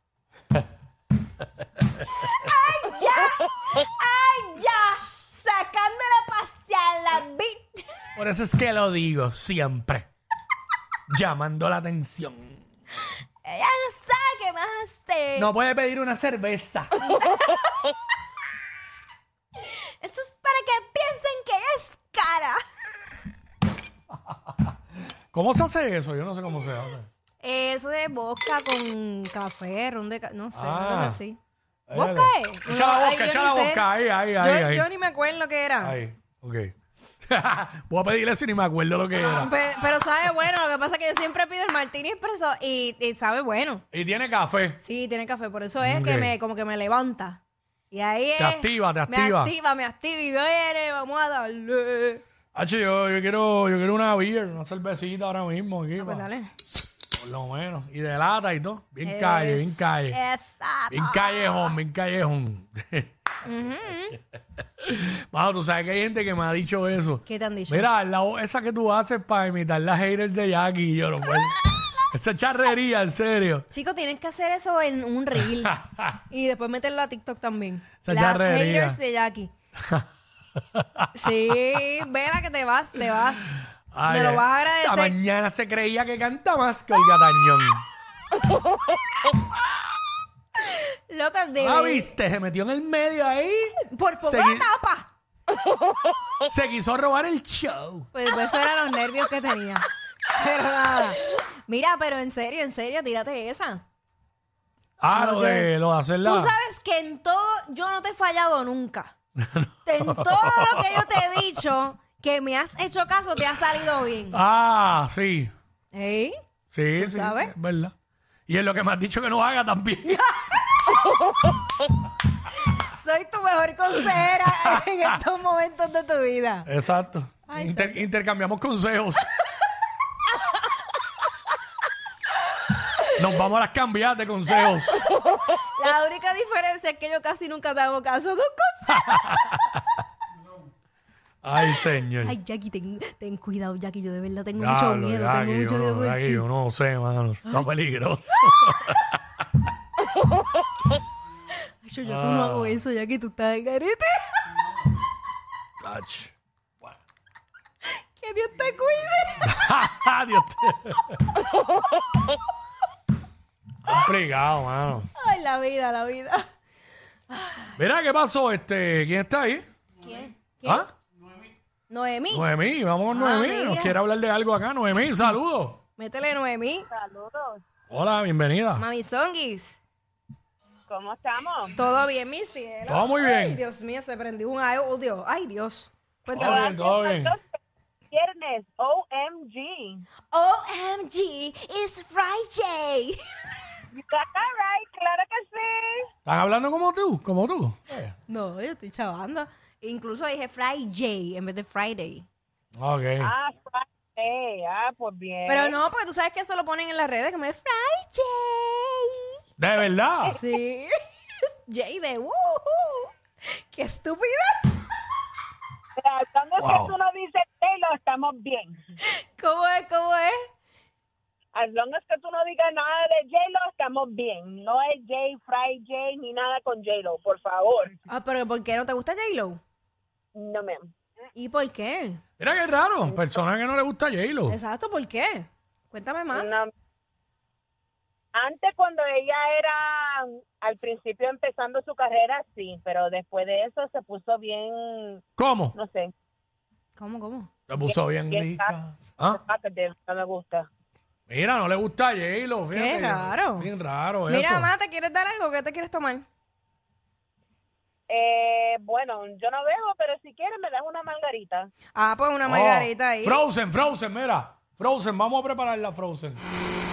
¡Ay, ya! ¡Ay, ya! Sacándole a pasear la bit. Por eso es que lo digo siempre. Llamando la atención. Ella no sabe qué más hacer. No puede pedir una cerveza. Eso es para que piensen que ella es cara. ¿Cómo se hace eso? Yo no sé cómo se hace. Eso de boca con café, ron de ca- no sé, Ah. no sé así. Ahí, ¿Boca ahí. es? Echa la No, ay, boca, yo echa ni la sé. boca. Ahí, ahí, Yo, ahí. ahí. yo ni me acuerdo qué era. Ahí, ok. Voy a pedirle si ni me acuerdo lo que era. Pe- Pero sabe bueno, lo que pasa es que yo siempre pido el martini expreso y, y sabe bueno. Y tiene café. Sí, tiene café, por eso es Ok. que me como que me levanta. Y ahí Te es- activa, te Me activa. activa, me activa y viene, vamos a darle. Hacho, yo, yo quiero, yo quiero una beer, una cervecita ahora mismo aquí. Pues pa- dale. por lo menos. Y de lata y todo. Bien calle, bien calle. Exacto. Bien callejón, bien callejón. Mano, tú sabes que hay gente que me ha dicho eso. ¿Qué te han dicho? Mira, la voz esa que tú haces para imitar las haters de Jackie y yo no puedo. Esa charrería, en serio. Chicos, tienen que hacer eso en un reel. y después meterlo a TikTok también. Esa Las charrería. haters de Jackie. sí, vela que te vas, te vas. Ay, Me lo ay. vas a agradecer. Esta mañana se creía que canta más que Olga Tañón. Loca, de ¿La Ah, viste? Se metió en el medio ahí. Por poco Segui- la tapa. Se quiso robar el show. Pues, pues, eso eran los nervios que tenía. Pero nada. Mira, pero en serio, en serio, tírate esa. Ah, No, lo yo- de, lo de hacerla. Tú sabes que en todo yo no te he fallado nunca. En todo lo que yo te he dicho que me has hecho caso te ha salido bien. Ah, sí. ¿Eh? Sí, sí, sabes? sí, es verdad. Y es lo que me has dicho que no haga también. Soy tu mejor consejera en estos momentos de tu vida. Exacto. Ay, Inter- intercambiamos consejos. Nos vamos a las cambiar de consejos. La única diferencia es que yo casi nunca te hago caso. Dos cosas. Ay, señor. Ay, Jackie, ten, ten cuidado, Jackie. Yo de verdad tengo mucho Diablo, miedo. Jackie, tengo mucho yo, miedo. no, por Jackie, ti. yo no sé, mano. Está peligroso. Ay, yo, yo tú no hago eso, Jackie. Tú estás en garete. Ach. Bueno. Que Dios te cuide. Dios te- Complicado, mano. Ay, la vida, la vida. Mira, ¿qué pasó? Este, ¿Quién está ahí? ¿Quién? ¿Quién? ¿Ah? Noemí. Noemí, vamos con Ah, Noemí. Nos mira. quiere hablar de algo acá. Noemí, saludos. Métele Noemí. Hola, bienvenida. Mami Songuis. ¿Cómo estamos? Todo bien, mi cielo. Todo muy bien. Ay, Dios mío, se prendió un audio. Ay, Dios. Todo Cuéntame. bien, todo bien. Viernes, OMG. OMG, it's Friday. That's all right, claro que sí. ¿Están hablando como tú? ¿Como tú? Eh, No, yo estoy chavando. Incluso dije Friday en vez de Friday. Ok. Ah, Friday. Ah, pues bien. Pero no, porque tú sabes que eso lo ponen en las redes como es Friday. ¿De verdad? Sí. Jay de woohoo. ¡Qué estúpida! Mira, ¿Cuándo es Wow. que tú no dices Taylor, estamos bien? ¿Cómo es? ¿Cómo es? As long as que tú no digas nada de J-Lo, estamos bien. No es J, Fry J, ni nada con J-Lo, por favor. Ah, pero ¿por qué no te gusta J-Lo? No, ma'am. ¿Y por qué? Mira qué raro. Persona que no le gusta J-Lo. Exacto, ¿por qué? Cuéntame más. No. Antes cuando ella era al principio empezando su carrera, sí, pero después de eso se puso bien, ¿Cómo? no sé, ¿Cómo, cómo? Se puso bien bien rica. ¿Ah? Academic, no me gusta. Mira, no le gusta J-Lo. fíjate que- raro. Bien raro eso. Mira, mamá, ¿te quieres dar algo? ¿Qué te quieres tomar? Eh, bueno, yo no bebo, pero si quieres me das una margarita. Ah, pues una Oh, margarita ahí. Frozen, Frozen, mira. Frozen, vamos a prepararla, Frozen.